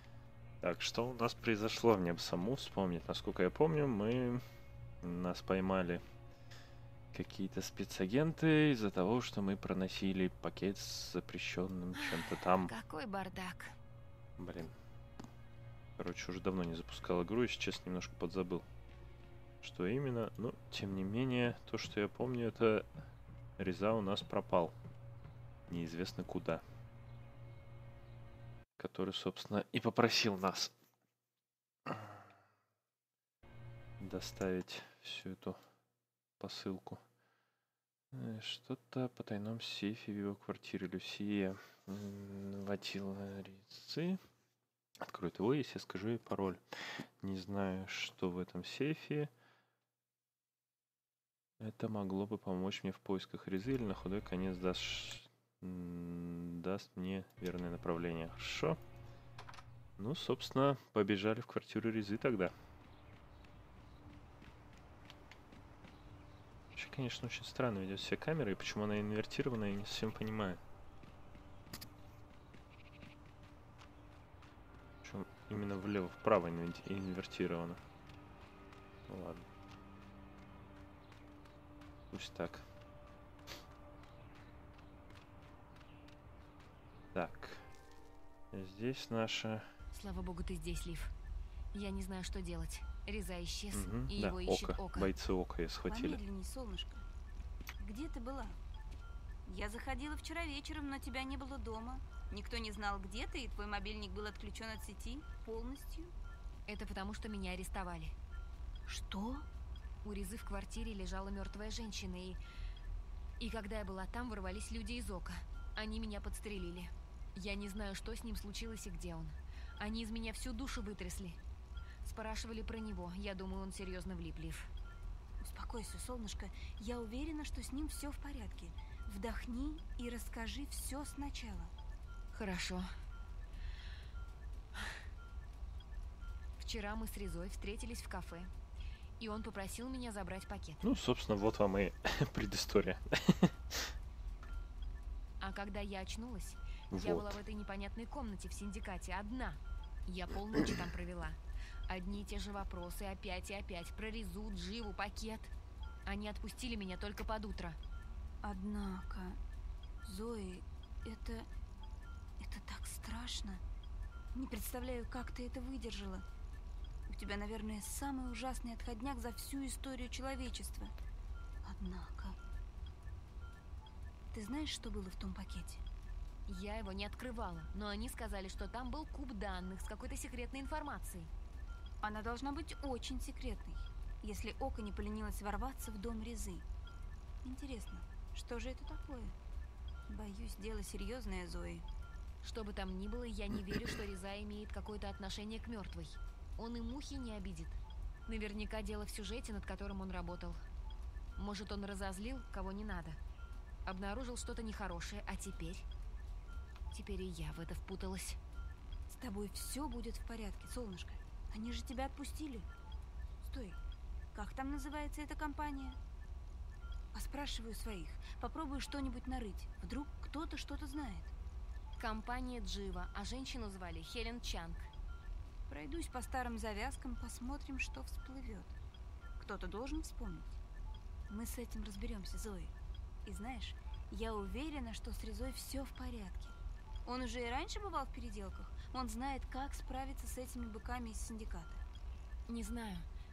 Так, что у нас произошло, мне бы саму вспомнить. Насколько я помню, мы... Нас поймали какие-то спецагенты из-за того, что мы проносили пакет с запрещенным чем-то там. Какой бардак. Блин. Короче, уже давно не запускал игру и сейчас немножко подзабыл. Что именно, но тем не менее, то, что я помню, это Реза у нас пропал. Неизвестно куда. Который, собственно, и попросил нас доставить всю эту посылку. Э, Что-то по тайном сейфе в его квартире Люсия водила рицы. Откроет его, если я скажу ей пароль. Не знаю, что в этом сейфе. Это могло бы помочь мне в поисках Резы или на худой конец даст, даст мне верное направление. Хорошо. Ну, собственно, побежали в квартиру Резы тогда. Вообще, конечно, очень странно ведет себя камера, и почему она инвертирована, я не совсем понимаю. Причем именно влево-вправо инвертирована. Ладно. Пусть. Так. Здесь наша... Слава богу, ты здесь, Лив. Я не знаю, что делать. Реза исчез, Мгм, и да, его ищет око. Око. Бойцы ока ее схватили. Помедленней, солнышко. Где ты была? Я заходила вчера вечером, но тебя не было дома. Никто не знал, где ты, и твой мобильник был отключен от сети полностью. Это потому, что меня арестовали. Что? У Резы в квартире лежала мертвая женщина, и... И когда я была там, ворвались люди из Ока. Они меня подстрелили. Я не знаю, что с ним случилось и где он. Они из меня всю душу вытрясли. Спрашивали про него. Я думаю, он серьезно влип, Лив. Успокойся, солнышко. Я уверена, что с ним все в порядке. Вдохни и расскажи все сначала. Хорошо. Вчера мы с Резой встретились в кафе, и он попросил меня забрать пакет. Ну, собственно, вот вам и предыстория. А когда я очнулась, я была Вот. в этой непонятной комнате в синдикате одна. Я полночи там провела. Одни и те же вопросы опять и опять. Про Резу, Дживу, пакет. Они отпустили меня только под утро. Однако, Зои, это... Это так страшно. Не представляю, как ты это выдержала. У тебя, наверное, самый ужасный отходняк за всю историю человечества. Однако... Ты знаешь, что было в том пакете? Я его не открывала, но они сказали, что там был куб данных с какой-то секретной информацией. Она должна быть очень секретной, если Око не поленилась ворваться в дом Резы. Интересно, что же это такое? Боюсь, дело серьезное, Зои. Что бы там ни было, я не верю, что Реза имеет какое-то отношение к мертвой. Он и мухи не обидит. Наверняка дело в сюжете, над которым он работал. Может, он разозлил, кого не надо. Обнаружил что-то нехорошее, а теперь... Теперь и я в это впуталась. С тобой все будет в порядке, солнышко. Они же тебя отпустили. Стой, как там называется эта компания? Поспрашиваю своих. Попробую что-нибудь нарыть. Вдруг кто-то что-то знает. Компания Джива, а женщину звали Хелен Чанг. Пройдусь по старым завязкам, посмотрим, что всплывет. Кто-то должен вспомнить. Мы с этим разберемся, Зои. И знаешь, я уверена, что с Резой все в порядке. Он уже и раньше бывал в переделках. Он знает, как справиться с этими быками из синдиката. Не знаю.